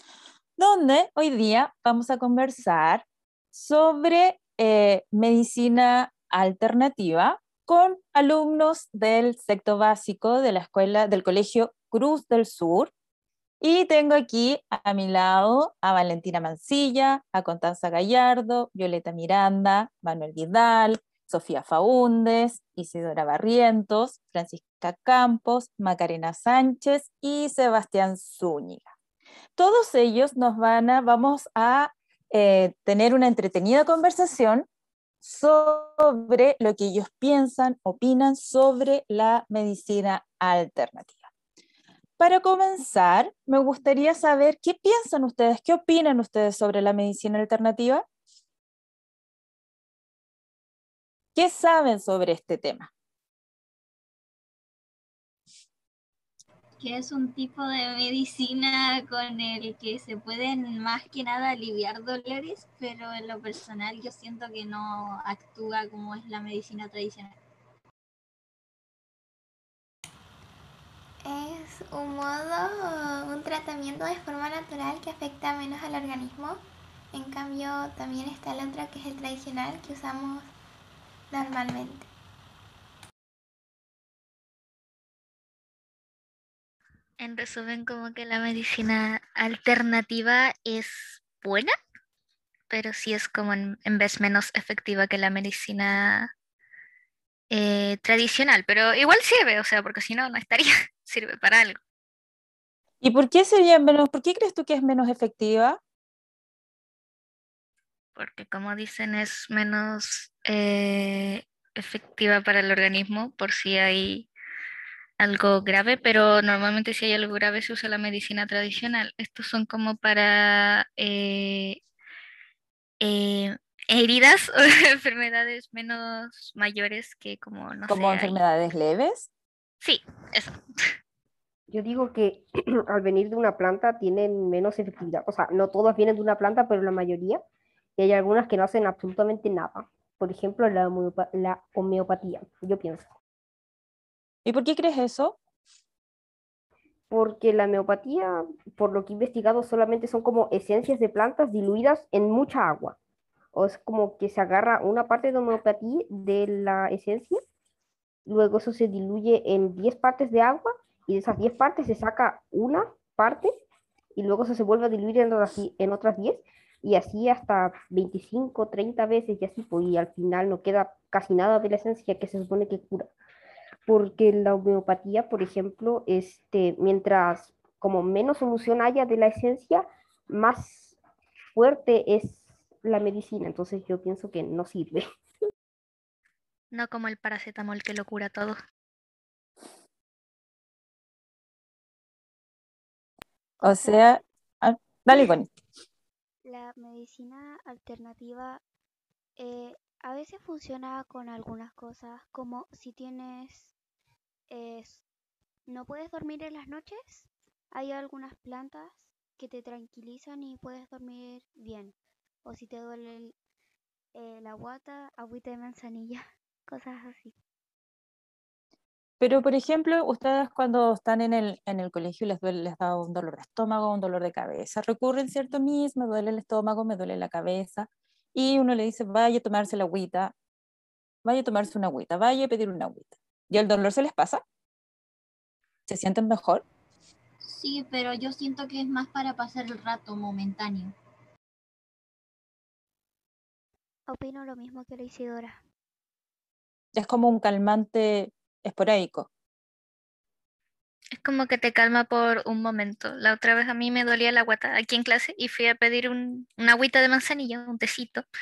donde hoy día vamos a conversar sobre eh, medicina alternativa con alumnos del sexto básico de la escuela del Colegio Cruz del Sur. Y tengo aquí a mi lado a Valentina Mancilla, a Constanza Gallardo, Violeta Miranda, Manuel Vidal, Sofía Faúndes, Isidora Barrientos, Francisca Campos, Macarena Sánchez y Sebastián Zúñiga. Todos ellos nos van a, vamos a eh, tener una entretenida conversación sobre lo que ellos piensan, opinan sobre la medicina alternativa. Para comenzar, me gustaría saber qué piensan ustedes, qué opinan ustedes sobre la medicina alternativa. ¿Qué saben sobre este tema? Que es un tipo de medicina con el que se pueden más que nada aliviar dolores, pero en lo personal yo siento que no actúa como es la medicina tradicional. Es un modo, un tratamiento de forma natural que afecta menos al organismo. En cambio, también está el otro que es el tradicional que usamos normalmente. En resumen, como que la medicina alternativa es buena, pero sí es como en, vez menos efectiva que la medicina eh, tradicional, pero igual sirve, o sea, porque si no, no estaría, sirve para algo. ¿Y por qué sería menos, por qué crees tú que es menos efectiva? porque como dicen es menos eh, efectiva para el organismo por si hay algo grave, pero normalmente si hay algo grave se usa la medicina tradicional. Estos son como para eh, eh, heridas o enfermedades menos mayores que como no ¿Como enfermedades leves? Sí, eso. Yo digo que al venir de una planta tienen menos efectividad. O sea, no todas vienen de una planta, pero la mayoría y hay algunas que no hacen absolutamente nada. Por ejemplo, la, la homeopatía, yo pienso. ¿Y por qué crees eso? Porque la homeopatía, por lo que he investigado, solamente son como esencias de plantas diluidas en mucha agua. O es como que se agarra una parte de homeopatía de la esencia, luego eso se diluye en 10 partes de agua y de esas 10 partes se saca una parte y luego eso se vuelve a diluir en otras, en otras 10 y así hasta 25, 30 veces y así, pues, y al final no queda casi nada de la esencia que se supone que cura. Porque la homeopatía, por ejemplo, este, mientras como menos solución haya de la esencia, más fuerte es la medicina. Entonces yo pienso que no sirve. No como el paracetamol que lo cura todo. O sea, ah, dale con la medicina alternativa eh, a veces funciona con algunas cosas, como si tienes, no puedes dormir en las noches, hay algunas plantas que te tranquilizan y puedes dormir bien. O si te duele eh, la guata, agüita de manzanilla, cosas así. Pero, por ejemplo, ustedes cuando están en el, en el colegio les, duele, les da un dolor de estómago, un dolor de cabeza, recurren, ¿cierto? Mis, me duele el estómago, me duele la cabeza, y uno le dice, vaya a tomarse la agüita, vaya a tomarse una agüita, vaya a pedir una agüita. ¿Y el dolor se les pasa? ¿Se sienten mejor? Sí, pero yo siento que es más para pasar el rato momentáneo. Opino lo mismo que la Isidora. Es como un calmante esporádico. Es como que te calma por un momento. La otra vez a mí me dolía la guata aquí en clase y fui a pedir un, una agüita de manzanilla, un tecito.